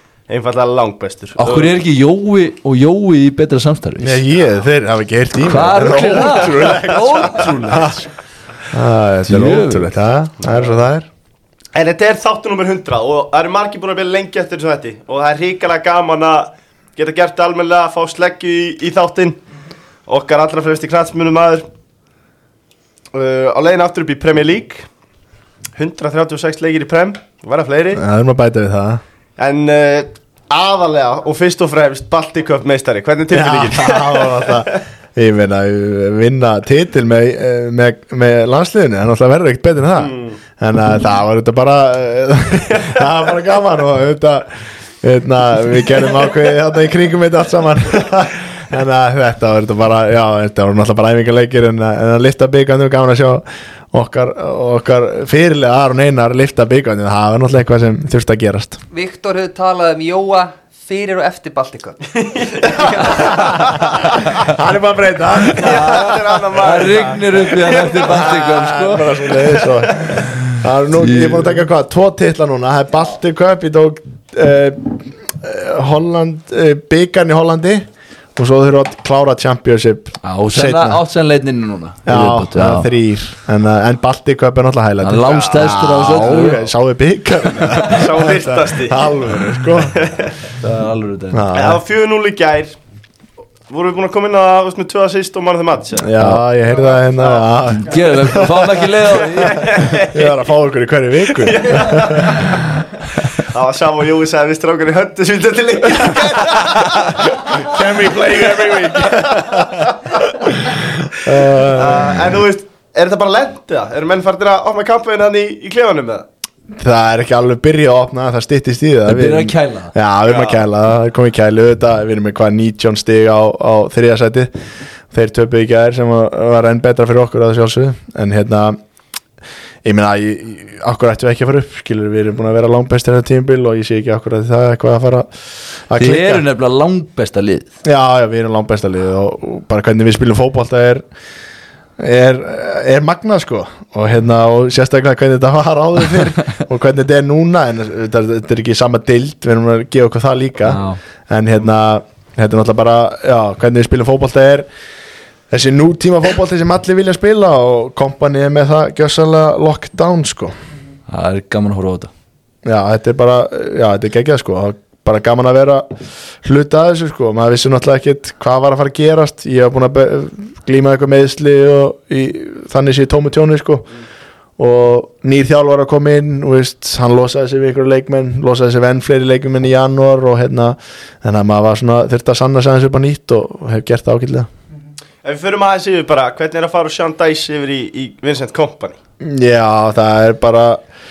Einfallega langbestur Okkur er ekki Jói og Jói í betra Já, samstarfi ég, þeir hafa ekki heyrt í Hvað mér rugl Þetta er það? ótrúlegt Ótrúlegt Æ, Þetta er Djöfull. ótrúlegt, það það er svo það er En þetta er þáttu nummer 100 og það eru margir búin að byrja lengi eftir þessu þetta og það er ríkala gaman að geta gert þetta almennilega að fá sleggju í, í þáttinn okkar allra fremst í knatsmunum maður uh, á leiðin aftur upp í Premier League 136 leikir í Prem og verða fleiri Það er maður að bæta við það en uh, aðalega og fyrst og fremst Baltic Cup meistari, hvernig er tilfinningin? það var það Ég meina, vinna titil með, með, með landsliðinu, hann alltaf verður ekkert betur en það Þannig að það var þetta bara, það var bara gaman og þetta, þetta, við gerum ákveðið þarna í kringum þetta allt saman Þannig að þetta var þetta bara, já, þetta var náttúrulega bara æfingarleikir en, að- en að lifta byggandi og gaman að sjá okkar, okkar fyrirlega Aron Einar lifta byggandi, það var náttúrulega eitthvað sem þurfti að gerast Viktor hefur talað um Jóa fyrir og eftir Baltikum Hann er bara að breyta, hann Þetta er annar Það maður rignir upp í hann eftir bandingum sko bara svona leiðis og það er nú, ég er búin að taka hvað, tvo titla núna það er Baltic Cup, ég tók uh, Holland uh, byggarn í Hollandi og svo þurfa að klára Championship Ásena, seinna. ásenleitninu núna já, það er þrýr en, uh, en Baltic Cup er náttúrulega hælætt Hann er langstærstur af þessu öllu. sáðu byggarn Sá virtasti alveg, sko Það er alveg þetta Já, En það var 4-0 í gær vorum við búin að koma inn að þú veist, með 2 assist og mann þeim match eða? já, ég heyrði það hérna já, Gerðum við, fáum ekki leið á því ég var að fá ykkur í hverju viku Það var sama og Jói sagði við strákar í höndu sýnda til leik can we play every week Uh, En þú veist, er þetta bara lent eða? Eru menn farnir að opna kampaðin hann í, í klefanum eða? Það er ekki alveg byrja að opna, það styttist í það Það Við byrjar að erum- kæla. Já, við erum að kæla, það er komið kælu þetta Við erum með hvað 19 stig á, á þriðasæti Þeir töpuðu ekki aðeir sem var var enn betra fyrir okkur að það sjálfsögðu En hérna, ég meina, ég- ég- akkur ættum við ekki að fara upp Skilur, við erum búin að vera langbestir þetta tímbil Og ég sé ekki akkur að það er eitthvað að fara að Þið klikka eru nefnilega langbesta lið Já, já, við erum langt besta lið og, og bara hvernig við spilum fótbolta er er, er magna sko og hérna og sérstaklega hvernig þetta var áður fyrr og hvernig þetta er núna en þetta, þetta er ekki sama dild, við erum að gefa okkur það líka Já. en hérna þetta er náttúrulega bara, já, hvernig við spilum fótbolta er þessi nútíma fótbolta sem allir vilja spila og kompani er með það gjössalega lockdown sko Það er gaman að horfa á þetta Já, þetta er bara, já, þetta er geggjað sko og bara gaman að vera hluta að þessu sko, maður vissi náttúrulega ekkit hvað var að fara að gerast, ég hef búin að be- glíma eitthvað meðsli og í, þannig sé ég tómu tjóni sko og nýr þjálfar að koma inn og veist, hann losaði sig við ykkur leikmenn losaði sig við enn fleiri leikmenn í janúar og hérna, þannig að maður var svona þurfti að sanna sig aðeins upp á nýtt og hef gert það ágætlega Ef við förum aðeins yfir bara, hvernig er að fara úr Sean Dice yfir í, í Vincent Company? Já, það er bara